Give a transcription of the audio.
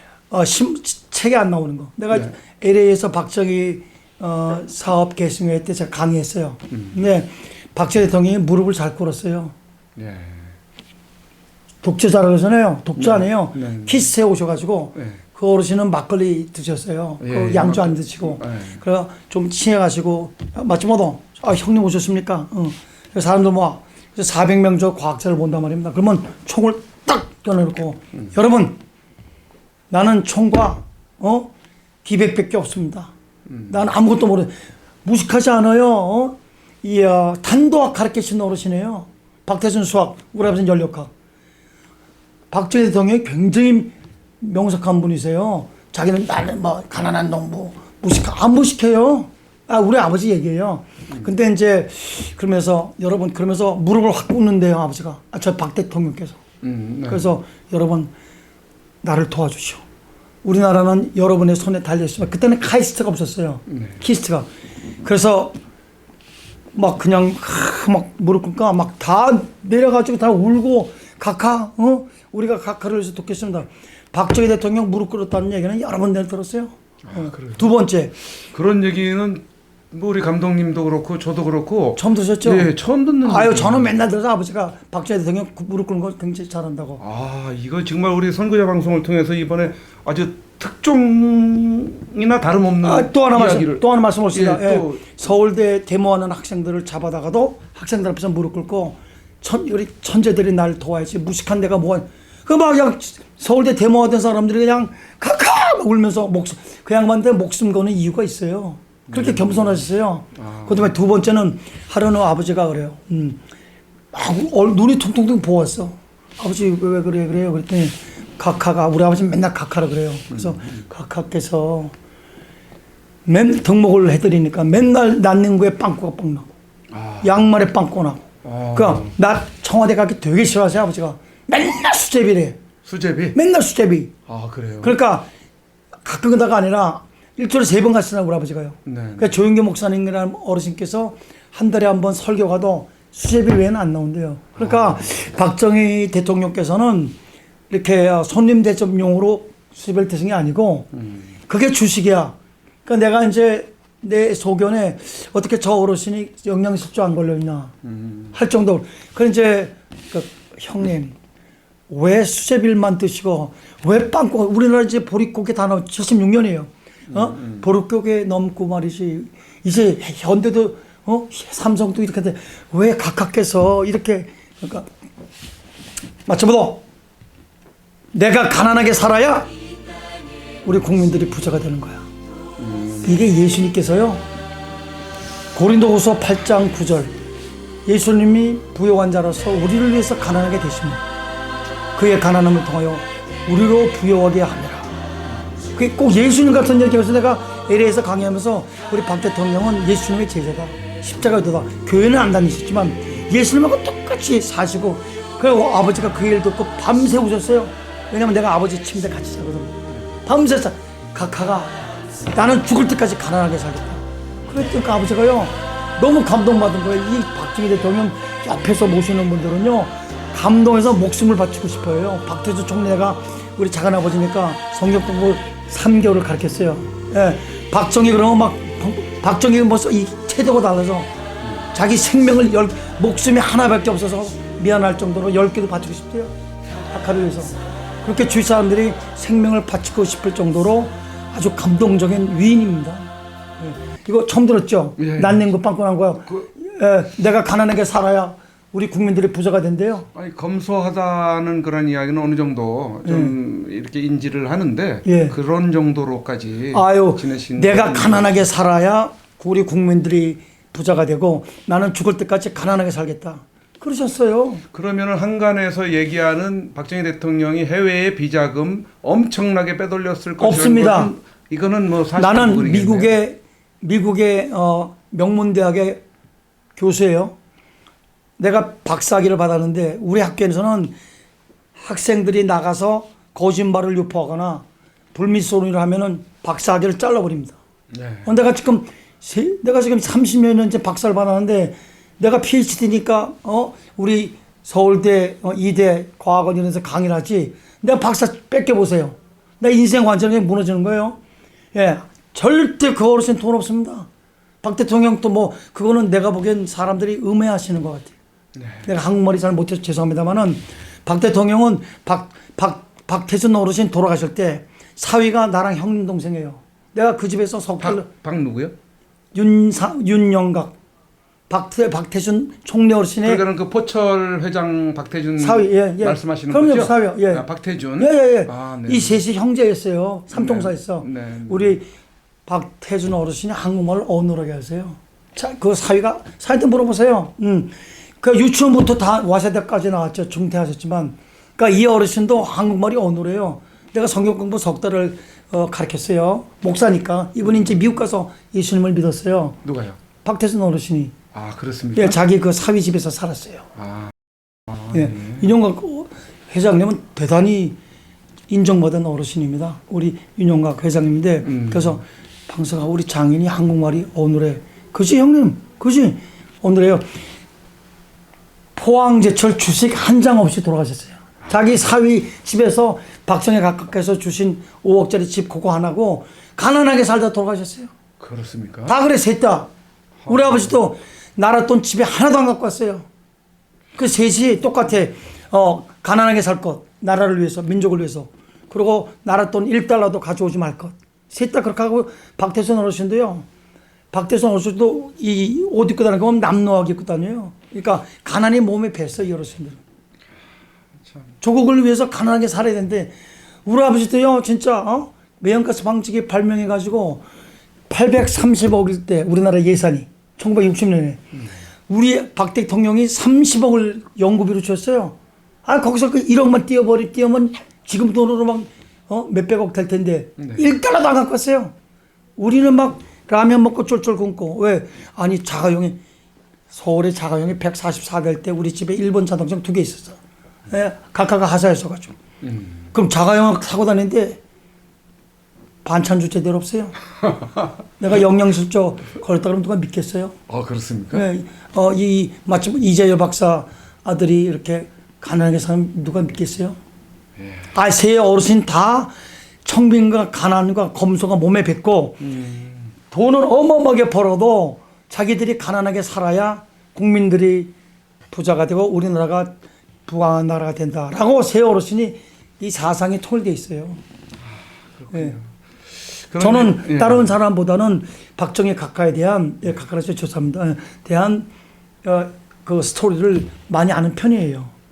어, 심, 책에 안 나오는 거. 내가 네. LA에서 박정희 어, 사업 계승회 때 제가 강의했어요. 음. 근데 박정희 대통령이 무릎을 잘 꿇었어요. 예. 독재자라고 그러잖아요. 독자네요. 네, 네. 키스해 오셔가지고 네. 그 어르신은 막걸리 드셨어요. 예, 그 예, 양주 안 막- 드시고. 네. 그래서 좀 친해가지고 아, 마침모도 아 형님 오셨습니까? 어. 그래서 사람들 모아. 그래서 400명 저 과학자를 본단 말입니다. 그러면 총을 딱 꺼내놓고 음. 여러분 나는 총과 어 기백밖에 없습니다. 음. 나는 아무것도 모르 무식하지 않아요. 어? 이야 탄도학 가르치신 어르시네요. 박태준 수학, 우리 아버지는 연력학. 박정희 대통령이 굉장히 명석한 분이세요. 자기는 나는 뭐 가난한 농부 무식 안 무식해요. 아 우리 아버지 얘기예요. 근데 이제 그러면서 여러분 그러면서 무릎을 확 꿇는데요 아버지가 아, 저 박 대통령께서 음, 네. 그래서 여러분 나를 도와주시오. 우리나라는 여러분의 손에 달려 있지만 그때는 카이스트가 없었어요. 네. 키스트가. 그래서 막 그냥 하, 막 무릎 꿇까 막 다 내려가지고 다 울고 각하 어 우리가 각하를 위해서 돕겠습니다. 박정희 대통령 무릎 꿇었다는 얘기는 여러 번 내가 들었어요. 어. 그래요? 두 번째 그런 얘기는 뭐 우리 감독님도 그렇고 저도 그렇고 처음 들으셨죠? 예, 처음 듣는 아유 얘기예요. 저는 맨날 들어서 아버지가 박정희 대통령 무릎 꿇는 거 굉장히 잘한다고. 아 이거 정말 우리 선거자 방송을 통해서 이번에 아주 특종이나 다름없는 아, 또 하나 말씀, 또 하나 말씀 올습니다. 예, 예, 또- 서울대 데모하는 학생들을 잡아다가도 학생들 앞에서 무릎 꿇고 천, 우리 천재들이 날 도와야지 무식한 데가 뭐가 그막 그냥 서울대 데모하던 사람들이 그냥 카카 막 울면서 목숨 그 양반한테 목숨 거는 이유가 있어요. 그렇게 네. 겸손하셨어요. 아. 그다음에 두 번째는 하루는 아버지가 그래요. 음. 눈이 퉁퉁퉁 부었어. 아버지 왜, 왜 그래 그래요. 그랬더니 각하가 우리 아버지 맨날 각하라 그래요. 그래서 음, 각하께서 맨 등목을 해드리니까 맨날 난닝구에 빵꾸가 뻥 나고 아, 양말에 빵꾸 나고 아. 그러니까 나 청와대 가기 되게 싫어하세요 아버지가 맨날 수제비래. 수제비? 맨날 수제비. 아 그래요? 그러니까 가끔 가다가 아니라 일주일에 세번 갔으나 우리 아버지가요. 네. 그러니까 조영교 목사님이라는 어르신께서 한 달에 한 번 설교 가도 수제비 외에는 안 나온대요. 그러니까 박정희 대통령께서는 이렇게 손님 대접용으로 수제비를 드신 게 아니고 그게 주식이야. 그러니까 내가 이제 내 소견에 어떻게 저 어르신이 영양실조 안 걸렸냐 할 정도로. 그 이제 그 형님 왜 수제비만 드시고 왜 빵꾸 우리나라 이제 보릿고개 다 나온 76년이에요. 어? 보릿고개 넘고 말이지 이제 현대도 어 삼성도 이렇게 돼. 왜 각하께서 이렇게 그러니까 마침도 내가 가난하게 살아야 우리 국민들이 부자가 되는 거야. 이게 예수님께서요. 고린도후서 8장 9절 예수님이 부요한 자로서 우리를 위해서 가난하게 되십니다. 그의 가난함을 통하여 우리로 부여하게 합니다. 그게 꼭 예수님 같은 얘기여서 내가 LA에서 강의하면서 우리 박 대통령은 예수님의 제자다. 십자가에 도다. 교회는 안 다니셨지만 예수님하고 똑같이 사시고 그리고 아버지가 그 얘기를 듣고 밤새 우셨어요. 왜냐면 내가 아버지 침대 같이 자거든. 밤새 자. 각하가 나는 죽을 때까지 가난하게 살겠다. 그랬더니 아버지가요 너무 감동받은 거예요. 이 박정희 대통령 옆에서 모시는 분들은요 감동해서 목숨을 바치고 싶어요. 박태주 총리가 우리 작은 아버지니까 성경 공부 3개월을 가르쳤어요. 예, 박정희 그러면 막 박정희 벌써 이 태도가 달라서 자기 생명을 열 목숨이 하나밖에 없어서 미안할 정도로 열 개도 바치고 싶대요. 박하를 위해서 그렇게 주위 사람들이 생명을 바치고 싶을 정도로 아주 감동적인 위인입니다. 예. 이거 처음 들었죠? 예. 난닝구 빵꾸 난 거요. 그- 예, 내가 가난하게 살아야 우리 국민들이 부자가 된대요. 아니 검소하다는 그런 이야기는 어느 정도 좀 이렇게 인지를 하는데 예. 그런 정도로까지 아유, 지내신 내가 분이- 가난하게 살아야 우리 국민들이 부자가 되고 나는 죽을 때까지 가난하게 살겠다. 그러셨어요. 그러면은 한간에서 얘기하는 박정희 대통령이 해외에 비자금 엄청나게 빼돌렸을 것이라는 없습니다. 것은 이거는 뭐 사실 나는 모르겠네요. 미국의 미국의 어, 명문 대학의 교수예요. 내가 박사학위를 받았는데 우리 학교에서는 학생들이 나가서 거짓말을 유포하거나 불미소리를 하면은 박사학위를 잘라버립니다. 네. 어, 내가 지금 세- 내가 지금 30여 년째 박사를 받았는데 내가 PhD니까 어 우리 서울대 어, 이대 과학원 이런 데서 강의를 하지 내가 박사 뺏겨 보세요. 내 인생 완전히 무너지는 거예요. 예, 절대 그 어르신 돈 없습니다. 박 대통령도 뭐 그거는 내가 보기엔 사람들이 음해하시는 것 같아요. 내가 한국말이 잘 못해서 죄송합니다만은 박 대통령은 박, 박, 박태준 어르신 돌아가실 때 사위가 나랑 형님 동생이에요. 내가 그 집에서 석달 박, 박 누구요? 윤사 윤영각 박태 박태준 총리 어르신의 그러니까는 그 포철 회장 박태준 사위, 예, 예. 말씀하시는 그럼요, 거죠? 사위요, 예. 아, 박태준. 예예 예 아, 네. 이 셋이 형제였어요 삼총사였어 네, 네. 우리 박태준 어르신이 한국말을 어눌하게 하세요 자 그 사위가 사위한테 물어보세요 음 그 유치원부터 다 와세대까지 나왔죠 중퇴하셨지만 그러니까 이 어르신도 한국말이 어눌해요 내가 성경 공부 석 달을 어, 가르쳤어요 목사니까 이분이 이제 미국 가서 예수님을 믿었어요 누가요? 박태준 어르신이 아 그렇습니까? 예, 자기 그 사위 집에서 살았어요. 아, 예, 윤용각 회장님은 대단히 인정받은 어르신입니다. 우리 윤용각 회장님인데 음. 그래서 방서가 우리 장인이 한국말이 어눌해. 그지 형님, 그지 오늘에요. 포항제철 주식 한 장 없이 돌아가셨어요. 자기 사위 집에서 박정희 각각께서 주신 5억짜리 집 그거 하나고 가난하게 살다 돌아가셨어요. 그렇습니까? 다 그래 셋 다. 우리 아버지도 나라 돈 집에 하나도 안 갖고 왔어요. 그 셋이 똑같아. 어 가난하게 살 것, 나라를 위해서, 민족을 위해서. 그리고 나라 돈 1달러도 가져오지 말 것. 셋 다 그렇게 하고 박태선 어르신도요. 박태선 어르신도 이 옷 입고 다니는 거 보면 남노하게 입고 다녀요. 그러니까 가난이 몸에 뱄어 이 어르신들. 조국을 위해서 가난하게 살아야 되는데 우리 아버지도요 진짜 어? 매연가스 방지기 발명해 가지고 830억일 때 우리나라 예산이 1960년에 우리 박 대통령이 30억을 연구비로 줬어요. 아 거기서 그 1억만 띄어버리 띄우면 지금 돈으로 막 어? 몇백억 될 텐데 네. 1달러도 안 갖고 왔어요. 우리는 막 라면 먹고 쫄쫄 굶고 왜 아니 자가용이 서울에 자가용이 144될 때 우리 집에 일본 자동차 두개 있었어. 예, 각하가 하사였어가지고. 음. 그럼 자가용 타고 다니는데 반찬 주 제대로 없어요. 내가 영양실조 걸었다 그러면 누가 믿겠어요? 어 그렇습니까? 예, 어, 이 마침 이재열 박사 아들이 이렇게 가난하게 사는 누가 믿겠어요? 예. 아, 세 어르신 다 청빈과 가난과 검소가 몸에 뱉고 음. 돈을 어마어마하게 벌어도 자기들이 가난하게 살아야 국민들이 부자가 되고 우리나라가 부강한 나라가 된다라고 세 어르신이 이 사상이 통일돼 있어요. 예. 그러면, 저는 예. 다른 사람보다는 박정희 각하에 대한 예, 각하라서 죄송합니다. 예, 대한 어, 그 스토리를 많이 아는 편이에요.